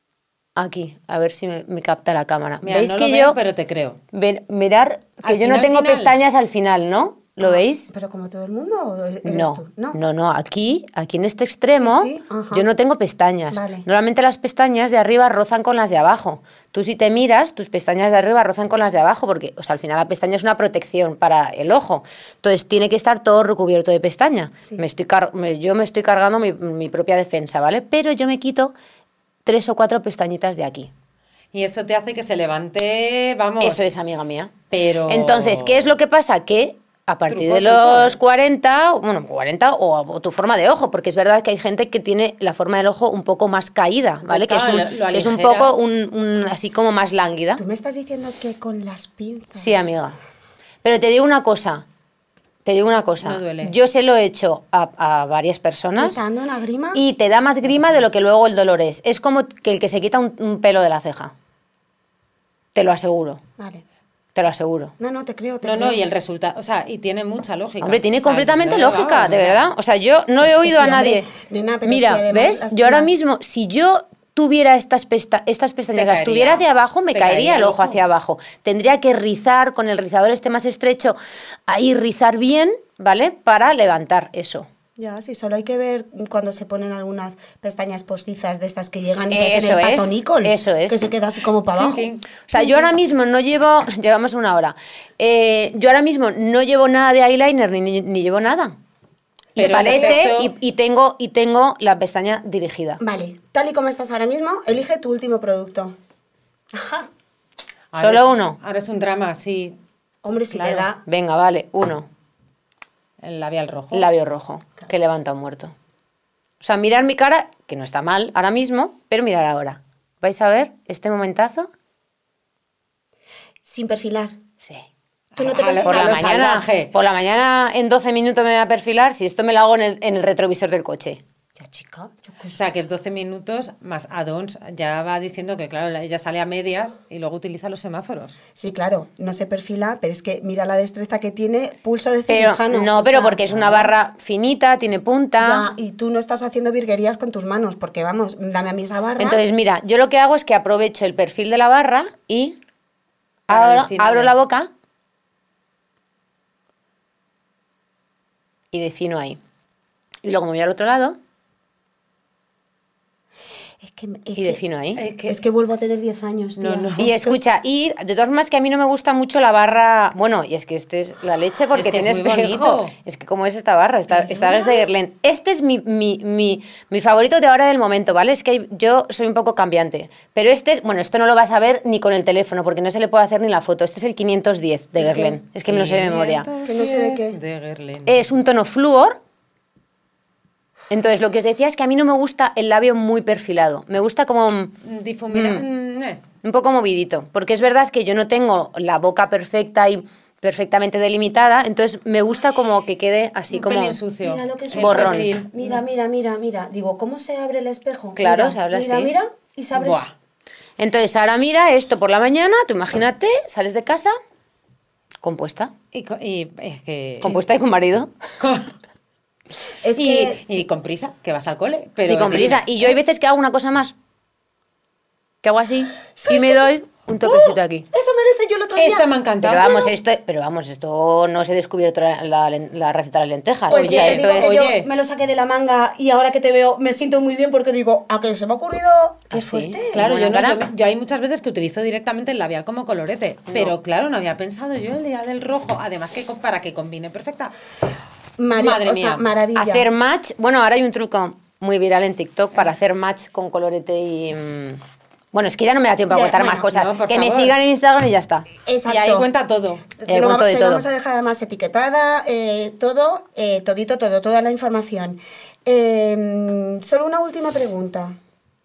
Aquí, a ver si me, me capta la cámara. Mira, ¿Veis no lo que yo veo, pero te creo. Ver- mirar que Al yo no final, tengo final. pestañas al final, ¿no? ¿Lo veis? Ah, ¿Pero como todo el mundo o eres No, tú? no, no, Aquí, aquí en este extremo, Sí, sí, ajá. yo no tengo pestañas. Vale. Normalmente las pestañas de arriba rozan con las de abajo. Tú si te miras, tus pestañas de arriba rozan con las de abajo, porque o sea, al final la pestaña es una protección para el ojo. Entonces tiene que estar todo recubierto de pestaña. Sí. Me estoy car- me- yo me estoy cargando mi, mi propia defensa, ¿vale? Pero yo me quito tres o cuatro pestañitas de aquí. Y eso te hace que se levante, vamos. Eso es, amiga mía. Pero- Entonces, ¿qué es lo que pasa? Que a partir Truco, de truco, los ¿eh? 40, bueno, 40 o, o tu forma de ojo, porque es verdad que hay gente que tiene la forma del ojo un poco más caída, ¿vale? Pues que, claro, es un, lo- lo que es un aligeras. poco un, un- así como más lánguida. Tú me estás diciendo que con las pinzas... Sí, amiga. Pero te digo una cosa. Te digo una cosa. No duele. Yo se lo he hecho a, a varias ¿Me personas. está dando una grima? Y te da Pues más grima de lo que luego el dolor es. Es como que el que se quita un- un pelo de la ceja. Te lo aseguro. Vale. Te lo aseguro. No, no, te creo, te No, creo. no, y el resultado, o sea, y tiene mucha lógica. Hombre, tiene O sea, completamente no, lógica, vamos, de o sea, verdad. O sea, yo no es he que oído sí, a hombre. nadie. Nena, pero Mira, si además ¿ves? las- yo ahora las- mismo, si yo tuviera estas, pesta- estas pestañas, Te las caería. tuviera hacia abajo, me Te caería, caería el el ojo ojo. hacia abajo. Tendría que rizar con el rizador este más estrecho, ahí rizar bien, ¿vale? Para levantar eso. Ya, sí, solo hay que ver cuando se ponen algunas pestañas postizas de estas que llegan y que Eso hacen el pato es, Nicol, eso es. que se queda así como para abajo. en fin. O sea, yo ahora mismo no llevo, llevamos una hora, Eh, yo ahora mismo no llevo nada de eyeliner ni, ni- ni llevo nada. Y Pero en parece, efecto- y, y tengo, y tengo la pestaña dirigida. Vale, tal y como estás ahora mismo, elige tu último producto. Ajá. ahora Solo es- uno. Ahora es un drama, sí, Hombre, si te Claro. da. Venga, vale, uno. el labial rojo. Labio rojo, que levanta un muerto. O sea, mirar mi cara, que no está mal ahora mismo, pero mirar ahora. ¿Vais a ver este momentazo? Sin perfilar. Sí. Tú no te A la- perfilas. Por la, Lo mañana, salvaje. por la mañana, en 12 minutos me voy a perfilar si esto me lo hago en el, en el retrovisor del coche. Ya, chica. yo qué O sé. sea, que es 12 minutos más add-ons. Ya va diciendo que, claro, ella sale a medias y luego utiliza los semáforos. Sí, claro, no se perfila, pero es que mira la destreza que tiene, pulso de Pero, cirujano. no, o pero sea, porque es una barra finita, tiene punta. ya, y tú no estás haciendo virguerías con tus manos, porque vamos, dame a mí esa barra. Entonces, mira, yo lo que hago es que aprovecho el perfil de la barra y Para abro, los finales. abro la boca y defino ahí. Y luego me voy al otro lado es que, es y que- defino ahí. Eh, es que- es que vuelvo a tener 10 años, No, tía. no. Y escucha, y de todas formas que a mí no me gusta mucho la barra, bueno, y es que este es la leche porque Es que es tiene muy espejo. bonito. Es que como es esta barra, esta, esta es de Guerlain. Este es mi, mi, mi, mi favorito de ahora del momento, ¿vale? Es que hay- yo soy un poco cambiante, pero este, es- bueno, esto no lo vas a ver ni con el teléfono porque no se le puede hacer ni la foto. Este es el 510 de Guerlain, es que me lo sé de memoria. Eh, Que no sé de qué. De Guerlain. Es un tono flúor. Entonces, lo que os decía es que a mí no me gusta el labio muy perfilado. Me gusta como Difumina. mm, eh. un poco movidito, porque es verdad que yo no tengo la boca perfecta y perfectamente delimitada, entonces me gusta como que quede así un como... pelín sucio. Mira lo que es El Borrón. perfil. Mira, mira, mira, mira. Digo, ¿cómo se abre el espejo? Claro, Mira, se abre mira, así. Mira, y se abre. Buah. Entonces ahora mira esto por la mañana, tú imagínate, sales de casa, compuesta, Y, co- y es que... compuesta y con marido, con- Es y, que- y con prisa, que vas al cole. Pero y con prisa. Y yo hay veces que hago una cosa más. Que hago así y ¿Sabes me qué? doy un toquecito ¡Oh! aquí. Eso merece yo el otro día. Esta me ha encantado. Pero vamos, esto, pero vamos, esto no se ha descubierto la, la len- la receta de las lentejas. Pues o sí, sea, te esto digo es... que Oye. yo me lo saqué de la manga y ahora que te veo me siento muy bien porque digo, ¿a que se me ha ocurrido? ¡Qué ¿Ah, sí? fuerte! Claro, yo, Bueno, no, yo, cara. me- yo hay muchas veces que utilizo directamente el labial como colorete, pero claro, no había pensado yo el día del rojo, además que co- para que combine perfecta. María, Madre o sea, mía. maravilla. Hacer match. Bueno, ahora hay un truco muy viral en TikTok Eh. para hacer match con colorete y. mm, Bueno, es que ya no me da tiempo a Ya, contar bueno, más cosas. no, por que me favor. sigan en Instagram y ya está. Exacto. Y ahí cuenta todo. Te Eh, lo cuento va- de te todo. vamos a dejar además etiquetada, eh, todo, eh, todito, todo, toda la información. Eh, solo una última pregunta.